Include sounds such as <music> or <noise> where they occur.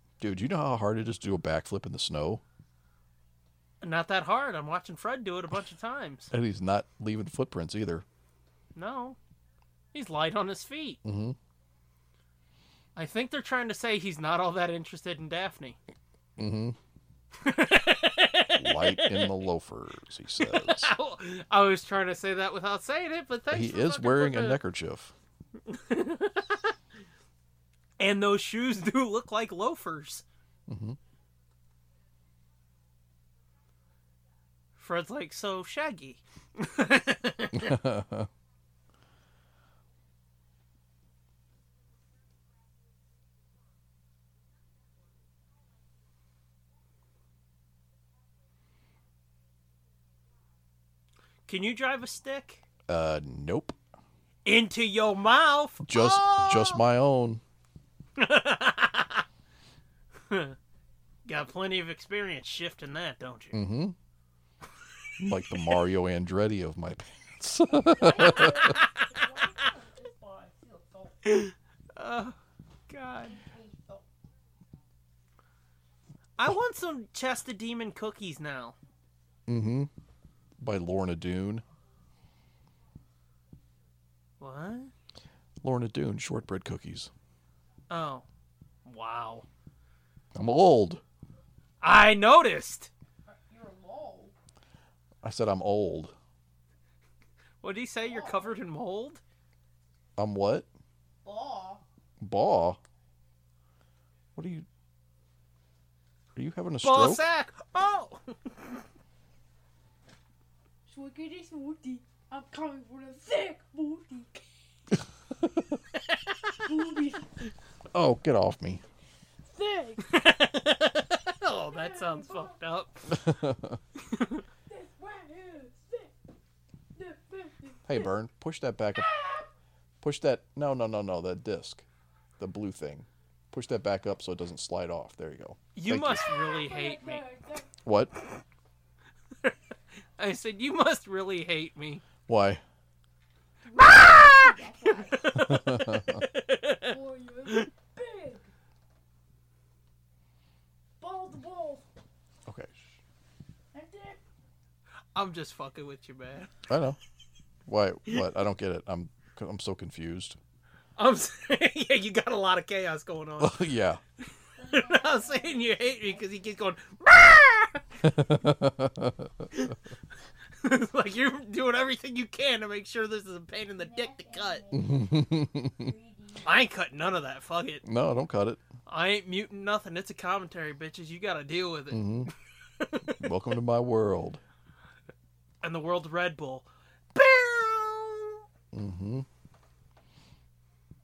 Dude, you know how hard it is to do a backflip in the snow? Not that hard. I'm watching Fred do it a bunch of times. And he's not leaving footprints either. No. He's light on his feet. Mm-hmm. I think they're trying to say he's not all that interested in Daphne. <laughs> Mm-hmm. Light in the loafers, he says. I was trying to say that without saying it, but thanks he for is fucking wearing a putting it- neckerchief. <laughs> And those shoes <laughs> do look like loafers. Mhm. Fred's like, so Shaggy. Can you drive a stick Uh, nope. into your mouth? Just, Oh! just my own. <laughs> Got plenty of experience shifting that, don't you? Mm-hmm. like the Mario Andretti of my pants. Oh, God. I want some Chester Demon cookies now. mm-hmm. By Lorna Doone. What? Lorna Doone, shortbread cookies. Oh. Wow. I'm old. I noticed. I said I'm old. What did he say? You're covered in mold? I'm what? Ball. Baw. What are you? Are you having a Ball stroke? sack. Oh. Swiggity smoothie. I'm coming for the thick booty. Booty. Oh, get off me! <laughs> Thick. <laughs> oh, that sounds fucked up. This right here. Thick. Thick, thick, thick. Hey, Burn, push that back. up. Push that. No, no, no, no. That disc, the blue thing. Push that back up so it doesn't slide off. There you go. You Thank must really hate me. Thick. What? I said, you must really hate me. Why? Boy, you're big. Ball to balls. Okay. And thick. I'm just fucking with you, man. I know. Why? What? I don't get it. I'm. I'm so confused. <laughs> I'm saying, <laughs> yeah, you got a lot of chaos going on. yeah. <laughs> <laughs> I'm saying you hate me because he keeps going, It's <laughs> like you're doing everything you can to make sure this is a pain in the dick to cut. I ain't cutting none of that. Fuck it. No, don't cut it. I ain't muting nothing. It's a commentary, bitches. You gotta deal with it. hmm <laughs> Welcome to my world. And the world's Red Bull. Mm-hmm.